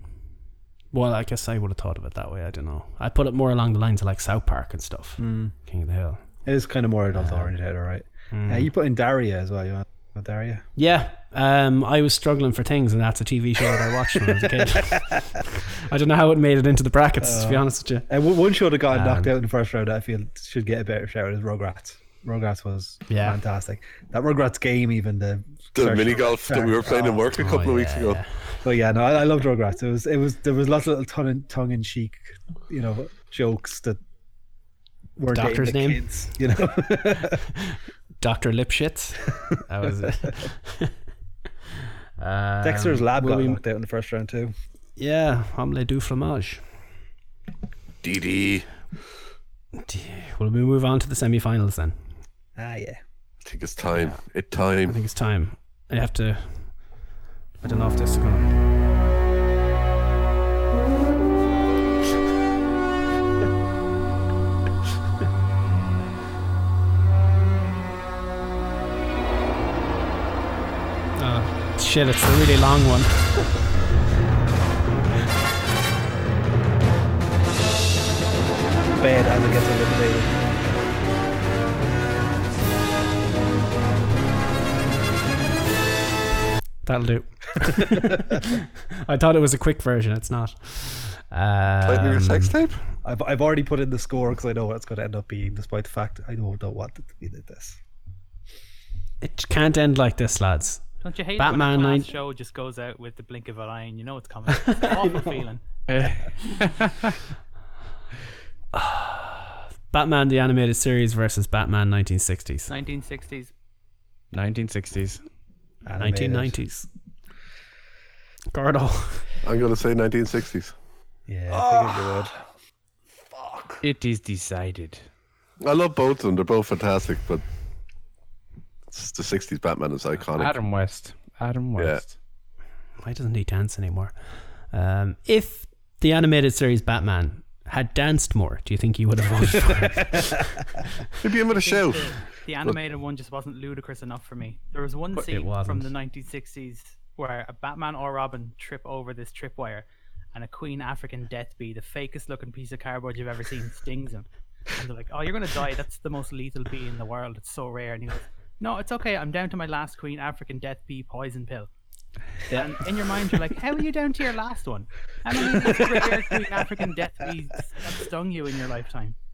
Well, I guess I would have thought of it that way. I don't know. I put it more along the lines of like South Park and stuff. King of the Hill. It is kind of more adult oriented, all right. Uh, you put in Daria as well. You want want Daria? Yeah, um, I was struggling for things, and that's a TV show that I watched when I was a kid. I don't know how it made it into the brackets. to be honest with you, Uh, one one show that got knocked out in the first round that I feel should get a better shout is Rugrats. Rugrats was Yeah. fantastic. That Rugrats game, even the the search- mini golf that we were playing in Oh, work a couple of weeks ago. But yeah, no, I, I loved Rugrats. It was it was there was lots of little tongue, tongue in cheek, you know, jokes that weren't aimed Doctor's at name? kids, you know. Doctor Lipschitz. That was it. Um, Dexter's Lab will got we- knocked out in the first round too. Yeah, omelette du fromage. DD. Will we move on to the semi-finals then? Ah, yeah. I think it's time. It I time. think it's time. I have to. I don't know if this is gonna. Ah, Shit, it's a really long one. Bad as it gets eliminated. That'll do. I thought it was a quick version. It's not. Play me your Um, sex tape. I've, I've already put in the score because I know what it's going to end up being, despite the fact I don't know what to be like this. It can't end like this, lads. Don't you hate Batman when the nine- last show just goes out with the blink of an eye and you know it's coming? It's an awful feeling. Batman the animated series versus Batman 1960s, 1960s. 1960s. Animated. 1990s. Gordo. I'm gonna say 1960s. Yeah, I figured you would. Ah! It is decided. I love both of them. They're both fantastic, but it's the 60s Batman is iconic. Adam West. Adam West. Why doesn't he dance anymore? Um, if the animated series Batman had danced more, do you think he would have voted for it? Maybe I'm gonna shout. The animated one just wasn't ludicrous enough for me. There was one scene from wasn't. the 1960s where a Batman or Robin trip over this tripwire and a Queen African death bee, the fakest looking piece of cardboard you've ever seen, stings him. And they're like, oh, you're going to die. That's the most lethal bee in the world. It's so rare. And he goes, no, it's okay. I'm down to my last Queen African death bee poison pill. And in your mind, you're like, how are you down to your last one? How many of these rare Queen African death bees have stung you in your lifetime?